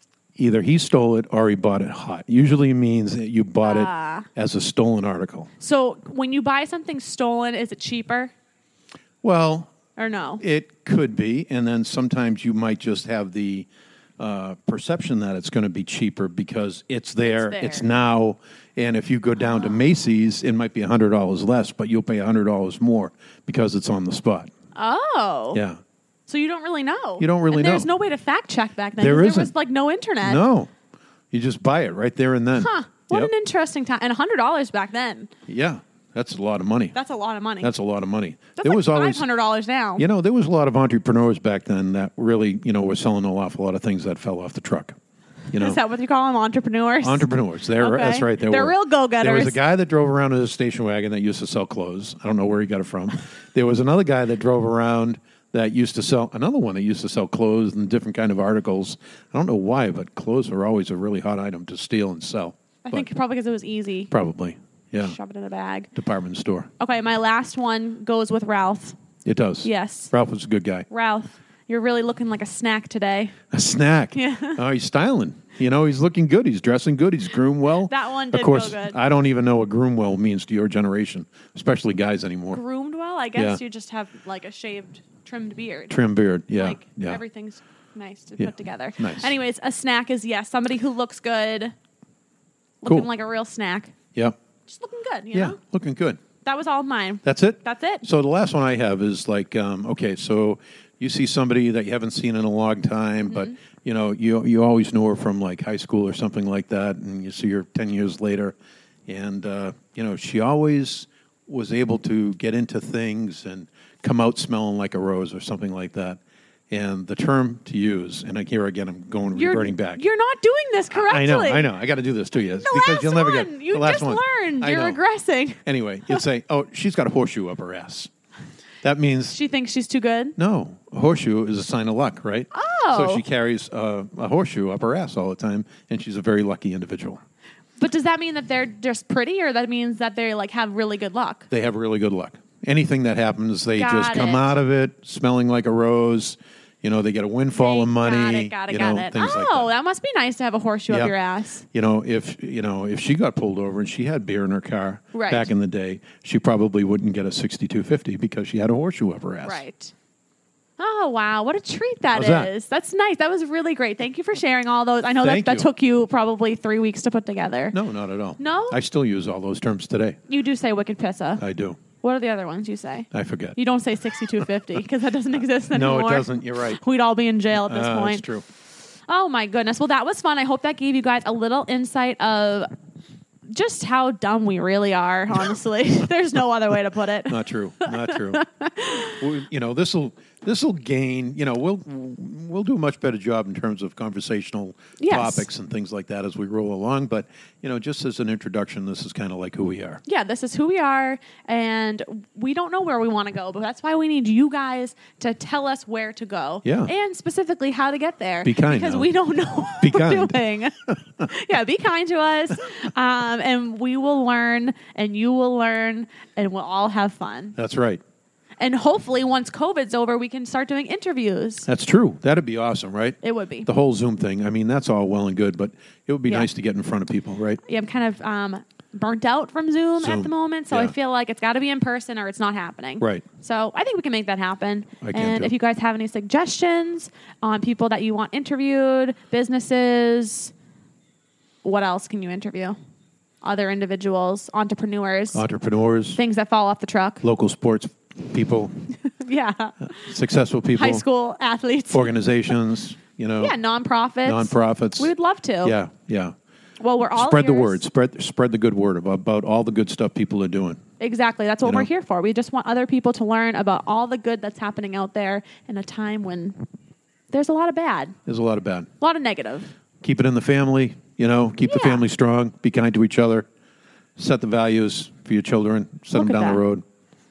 Either he stole it or he bought it hot. Usually means that you bought Ah. it as a stolen article. So when you buy something stolen, is it cheaper Well, or no? It could be, and then sometimes you might just have the uh, perception that it's going to be cheaper because it's there, it's, there. Uh-huh. now, and if you go down to Macy's, it might be hundred dollars less, but you'll pay hundred dollars more because it's on the spot. Oh, Yeah, So you don't really know. You don't really And There's know. no way to fact check back then. There 'cause There was isn't. like no internet. no, you just buy it right there and then. Huh. What Yep. an interesting time. And hundred dollars back then. yeah, that's a lot of money. That's a lot of money. That's a lot of money. That's there like was five always hundred dollars now. You know, there was a lot of entrepreneurs back then that really, you know, were selling an awful lot of things that fell off the truck. You know, Is that what you call them, entrepreneurs? Entrepreneurs. They're, Okay. That's right. They They're were. real go-getters. There was a guy that drove around in a station wagon that used to sell clothes. I don't know where he got it from. there was another guy that drove around that used to sell another one that used to sell clothes and different kind of articles. I don't know why, but clothes were always a really hot item to steal and sell. I But think probably because it was easy. probably, yeah. Shove it in a bag. Department store. Okay, my last one goes with Ralph. It does. Yes. Ralph was a good guy. Ralph, you're really looking like a snack today. A snack. Yeah. Oh, he's styling. You know, he's looking good. He's dressing good. He's groomed well. That one did Of course, go good. I don't even know what groom well means to your generation, especially guys anymore. Groomed well, I guess Yeah. you just have like a shaved, trimmed beard. Trim beard. Yeah. like yeah. everything's nice to Yeah. put together. Nice. Anyways, a snack is yes, somebody who looks good, Cool. looking like a real snack, yeah. just looking good. You Yeah. know, Looking good. that was all mine. That's it? That's it. So the last one I have is like, um, okay, so you see somebody that you haven't seen in a long time, but Mm-hmm. you know, you you always know her from like high school or something like that, and you see her ten years later, and uh, you know, she always was able to get into things and come out smelling like a rose or something like that. And the term to use, and I here again, I'm going you're reverting back. You're not doing this correctly. I know, I know. I got to do this to The you last one. you the last just one. learned. I You're know. regressing. Anyway, you'd say, "Oh, she's got a horseshoe up her ass." That means She thinks she's too good. no. A horseshoe is a sign of luck, right? Oh. So she carries uh, a horseshoe up her ass all the time, and she's a very lucky individual. But does that mean that they're just pretty, or that means that they like have really good luck? They have really good luck. Anything that happens, they Got just come it. out of it smelling like a rose. You know, they get a windfall of money. Got it. Got it. you Got know, it. things like Oh, that. that must be nice to have a horseshoe Yeah. up your ass. You know, if you know if she got pulled over and she had beer in her car Right. back in the day, she probably wouldn't get a sixty-two fifty because she had a horseshoe up her ass. Right. Oh wow, what a treat that How's that? is. That's nice. That was really great. Thank you for sharing all those. I know that, Thank that you. took you probably three weeks to put together. No, not at all. No? I still use all those terms today. You do say wicked pissa. I do. what are the other ones you say? I forget. You don't say sixty two fifty because that doesn't exist no, anymore. it doesn't. You're right. We'd all be in jail at this Uh, point. That's true. Oh my goodness. Well, that was fun. I hope that gave you guys a little insight of just how dumb we really are, honestly. There's no other way to put it. Not true. Not true. we, you know, this will this will gain. You know, we'll we'll do a much better job in terms of conversational Yes. topics and things like that as we roll along. But you know, just as an introduction, this is kind of like who we are. yeah, this is who we are, and we don't know where we want to go, but that's why we need you guys to tell us where to go. Yeah. And specifically how to get there. Be kind, Because though. we don't know what Be we're kind. doing. yeah, be kind to us, um, and we will learn, and you will learn, and we'll all have fun. That's right. And hopefully, once COVID's over, we can start doing interviews. That's true. That'd be awesome, right? It would be. the whole Zoom thing. I mean, that's all well and good, but it would be Yeah. nice to get in front of people, right? Yeah, I'm kind of um, burnt out from Zoom, at Zoom. the moment, so I Yeah. feel like it's got to be in person or it's not happening. Right. So I think we can make that happen. I can and too. if you guys have any suggestions on people that you want interviewed, businesses, what else can you interview? Other individuals, entrepreneurs, Entrepreneurs, things that fall off the truck. local sports people, yeah. successful people, High school athletes. organizations. You know, yeah, nonprofits. nonprofits. We would love to. Yeah, yeah. Well, we're all spread the ears. word. Spread spread the good word about, about all the good stuff people are doing. Exactly. That's what You we're know? here for. We just want other people to learn about all the good that's happening out there in a time when there's a lot of bad, There's a lot of bad. a lot of negative. Keep it in the family. You know, keep the Yeah. family strong. Be kind to each other. Set the values for your children. Set Look them at down the that. road.